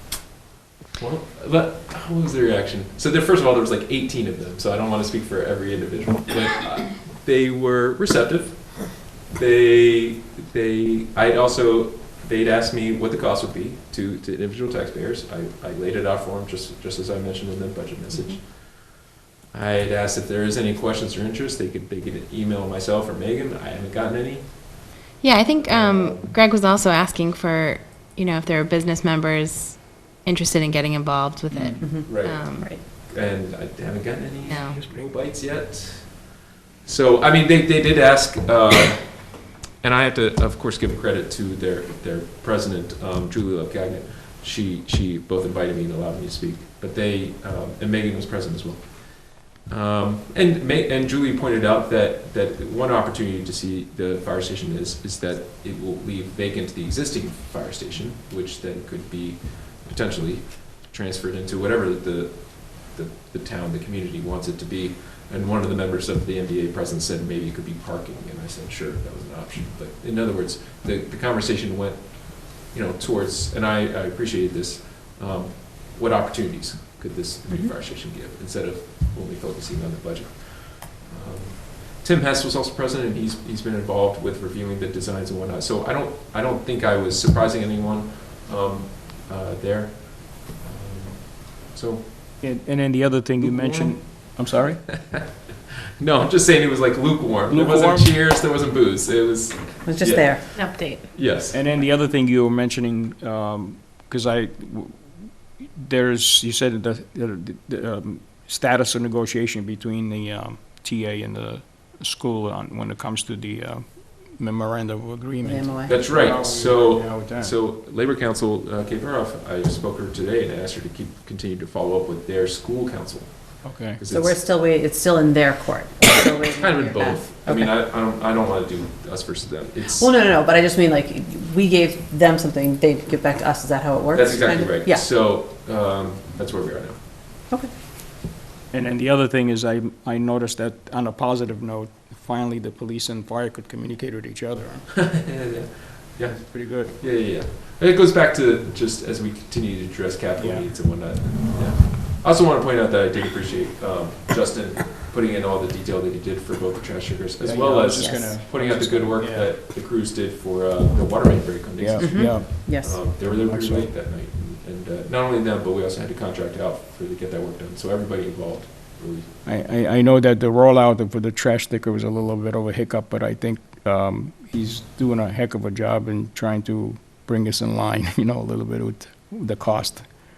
well, but what was the reaction? So there, first of all, there was like eighteen of them, so I don't want to speak for every individual, but uh, they were receptive. They, they, I'd also, they'd asked me what the cost would be to, to individual taxpayers. I, I laid it out for them, just, just as I mentioned in the budget message. I had asked if there is any questions or interest, they could, they could email myself or Megan. I haven't gotten any. Yeah, I think um, Greg was also asking for, you know, if there are business members interested in getting involved with it. Mm-hmm. Right. Um, and I haven't gotten any No. no bites yet. So I mean, they, they did ask, uh, and I have to of course give credit to their their president um, Julie Love Gagnon. She she both invited me and allowed me to speak, but they um, and Megan was present as well. Um, and Ma- and Julie pointed out that that one opportunity to see the fire station is is that it will leave vacant the existing fire station, which then could be potentially transferred into whatever the the, the town, the community wants it to be. And one of the members of the MBA president said maybe it could be parking, and I said, sure, that was an option. But in other words, the, the conversation went, you know, towards, and I, I appreciated this, um, what opportunities could this new fire station give, instead of only focusing on the budget. Um, Tim Hess was also president, and he's, he's been involved with reviewing the designs and whatnot, so I don't, I don't think I was surprising anyone, um, uh, there. Um, So, And and then the other thing you mentioned, I'm sorry? No, I'm just saying it was like lukewarm. There Lukewarm? wasn't cheers, there wasn't booze. It was It was just Yeah. there. An update. yes. And then the other thing you were mentioning, because I, there's, you said the, the- the um, status of negotiation between the um, TA and the school on, when it comes to the uh, memorandum of agreement. MOA. That's right. So How it done. so Labor Council uh, Kate Baroff, I spoke to her today and asked her to keep continue to follow up with their school council Okay. 'cause So we're it's still waiting, it's still in their court. We're still waiting kind to of in hear back. both. I mean, I, I don't I don't want to do us versus them. It's Well, no, no, no, but I just mean like, we gave them something, they give back to us, is that how it works? that's exactly kind of? right. Yeah, So um, that's where we are now. okay. And then the other thing is I, I noticed that on a positive note, finally the police and fire could communicate with each other. Yeah, yeah, yeah. That's pretty good. Yeah, yeah, yeah. It goes back to just as we continue to address capital Yeah. needs and whatnot. Yeah. I also want to point out that I did appreciate um, Justin putting in all the detail that he did for both the trash sugars as Yeah, well yeah, I was as just gonna- pointing out the good work Yeah. that the crews did for uh, the water main break on Yeah, Dixie Street. yeah. Yes, Um, they were there pretty Excellent. late that night, and, and uh, not only them, but we also had to contract out for to get that work done. So everybody involved really I, I, I know that the rollout for the trash sticker was a little bit of a hiccup, but I think, um, he's doing a heck of a job in trying to bring us in line, you know, a little bit with the cost.